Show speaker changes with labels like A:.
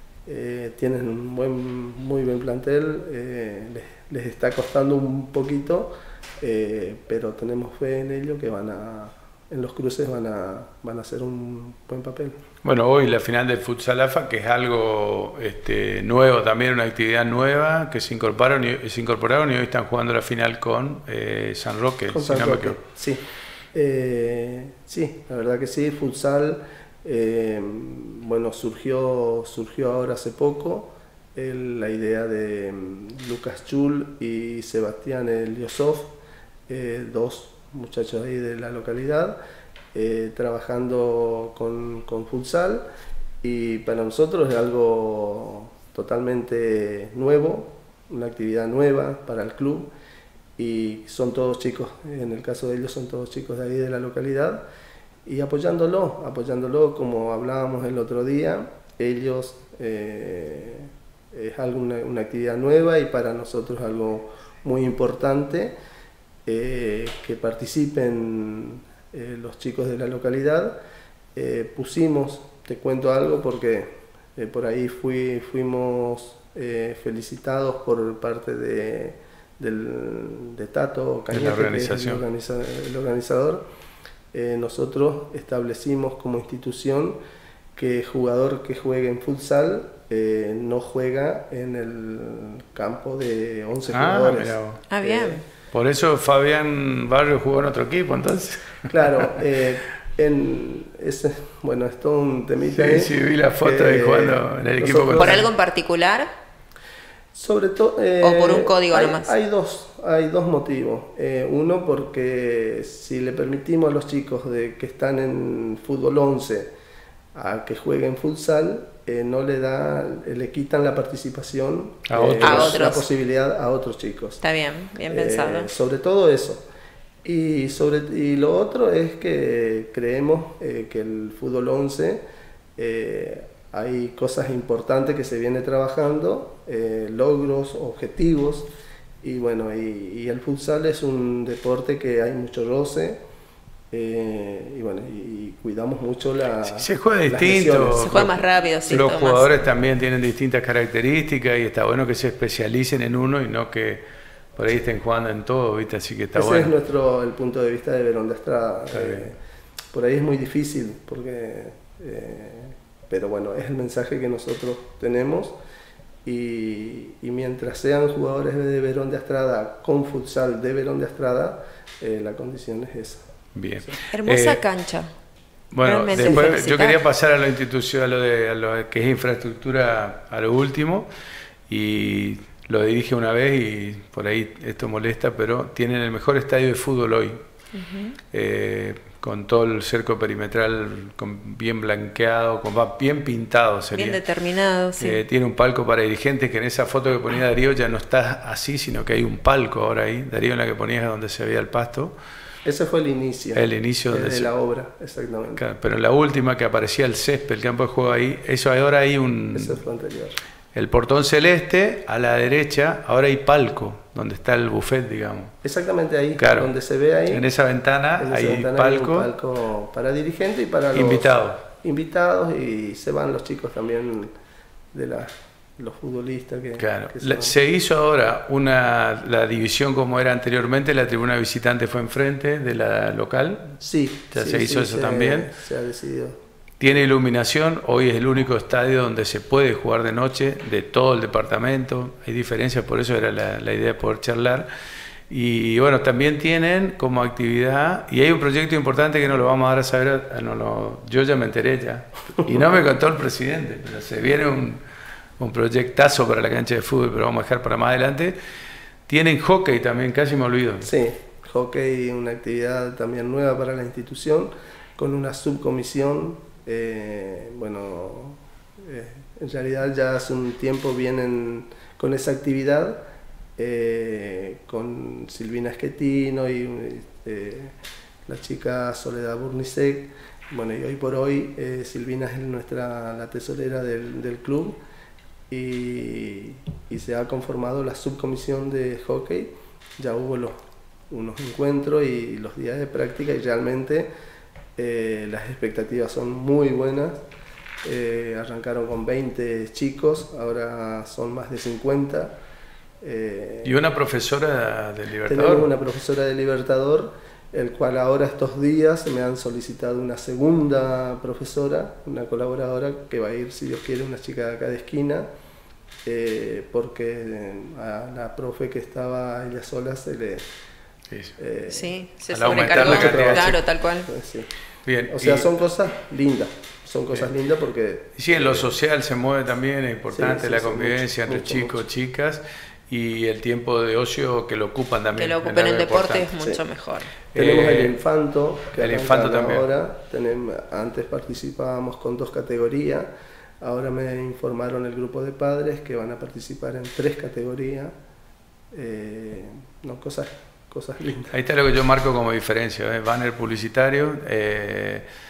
A: eh, tienen un buen, muy buen plantel, eh, les, les está costando un poquito, eh, pero tenemos fe en ellos que van a, en los cruces van a, van a hacer un buen papel.
B: Bueno, hoy la final del Futsal AFA, que es algo este, nuevo también, una actividad nueva que se incorporaron y, se incorporaron y hoy están jugando la final con eh, San Roque,
A: Con
B: si
A: San
B: no
A: Roque. Sí. Sí, la verdad que sí, futsal, eh, bueno, surgió, surgió ahora hace poco el- la idea de mm, Lucas Chul y Sebastián Eliosov, eh, dos muchachos ahí de la localidad, eh, trabajando con, con futsal. Y para nosotros es algo totalmente nuevo, una actividad nueva para el club. Y son todos chicos, en el caso de ellos son todos chicos de ahí de la localidad y apoyándolo, apoyándolo como hablábamos el otro día, ellos eh, es algo, una, actividad nueva y para nosotros algo muy importante eh, que participen eh, los chicos de la localidad. pusimos, te cuento algo porque por ahí fui, fuimos felicitados por parte de, del, de Tato Cañete, organización. el, organizador. Nosotros establecimos como institución que jugador que juegue en futsal eh, no juega en el campo de 11 ah, jugadores.
C: Ah, bien. Eh,
B: Por eso Fabián Barrio jugó en otro equipo, entonces.
A: Claro, eh, en ese, bueno, es todo un temita.
B: Sí, sí, vi la foto de jugando en el equipo.
C: ¿Por algo en particular?
A: Sobre todo.
C: ¿O por un código
A: hay,
C: nomás?
A: Hay dos, hay dos motivos. uno, porque si le permitimos a los chicos de que están en fútbol 11 a que jueguen futsal, eh, no le da, le quitan la participación,
B: a, eh,
C: otros.
A: la posibilidad a otros chicos.
C: Está bien, bien pensado.
A: Eh, sobre todo eso. Y, sobre, y lo otro es que creemos que el fútbol 11 hay cosas importantes que se viene trabajando, logros, objetivos, y bueno, y, y el futsal es un deporte que hay mucho roce, eh, y bueno, y, cuidamos mucho la.
B: se juega distinto.
C: Se juega más rápido, sí.
B: Los jugadores también tienen distintas características y está bueno que se especialicen en uno y no que por ahí estén jugando en todo, ¿viste? Así que está
A: Ese
B: bueno.
A: es nuestro el punto de vista de Verón de Estrada. Eh, por ahí es muy difícil, porque. Eh, pero bueno, es el mensaje que nosotros tenemos. Y, y, mientras sean jugadores de Verón de Estrada con futsal de Verón de Estrada, la condición es esa.
B: Bien.
C: Hermosa eh, cancha.
B: Bueno, después yo quería pasar a lo institucional, a lo, de, lo que es infraestructura, a lo último, y lo dije una vez y por ahí esto molesta, pero tienen el mejor estadio de fútbol hoy, eh, con todo el cerco perimetral con bien blanqueado, con bien pintado sería.
C: Bien determinado, sí.
B: Eh, tiene un palco para dirigentes que en esa foto que ponía Darío ya no está así, sino que hay un palco ahora ahí. Darío en la que ponías donde se veía el pasto.
A: Ese fue el inicio.
B: El inicio
A: de, la obra, exactamente.
B: pero en la última que aparecía el césped, el campo de juego ahí, eso ahora hay un...
A: Fue anterior.
B: El portón celeste, a la derecha, ahora hay palco, donde está el buffet, digamos.
A: Exactamente ahí, claro. donde se ve ahí.
B: En esa ventana, hay, palco,
A: hay palco para dirigentes y para los
B: invitados.
A: Invitados y se van los chicos también de la los futbolistas que...
B: Claro, se hizo ahora una, la división como era anteriormente, la tribuna visitante fue enfrente de la local.
A: Sí,
B: se hizo eso también.
A: Se ha decidido.
B: Tiene iluminación, hoy es el único estadio donde se puede jugar de noche de todo el departamento, hay diferencias, por eso era la, idea de poder charlar. Y bueno, también tienen como actividad, y hay un proyecto importante que no lo vamos a dar a saber, no lo, yo ya me enteré ya, y no me contó el presidente, pero se viene un, un proyectazo para la cancha de fútbol, pero vamos a dejar para más adelante. Tienen hockey también, casi me olvido.
A: Sí, hockey, una actividad también nueva para la institución, con una subcomisión. Eh, bueno, eh, en realidad ya hace un tiempo vienen con esa actividad, eh, con Silvina Esquetino y la chica Soledad Burnisek. Bueno, y hoy por hoy Silvina es nuestra, la tesorera del, del club y, se ha conformado la subcomisión de hockey. Ya hubo los, unos encuentros y los días de práctica y realmente eh, las expectativas son muy buenas. Eh, arrancaron con 20 chicos, ahora son más de 50.
B: Eh, ¿Y una profesora de Libertador?
A: Tenemos una profesora de Libertador el cual ahora estos días me han solicitado una segunda profesora, una colaboradora que va a ir, si Dios quiere, una chica de acá de esquina, eh, porque a la profe que estaba ella sola se le...
C: Eh, sí, se sobrecargó, claro, tal cual.
A: Sí. Bien, o sea, son cosas lindas son cosas lindas porque...
B: Sí, en lo social se mueve también, es importante la convivencia entre chicos, chicos chicas y el tiempo de ocio que lo ocupan también.
C: Que lo ocupen en el deporte es mucho mejor.
A: Tenemos el eh, infanto,
B: que el infanto también.
A: ahora. Tenemos, antes participábamos con dos categorías, ahora me informaron el grupo de padres que van a participar en tres categorías. Eh, no, cosas, cosas lindas.
B: Ahí está lo que yo marco como diferencia, ¿eh? banner publicitario eh,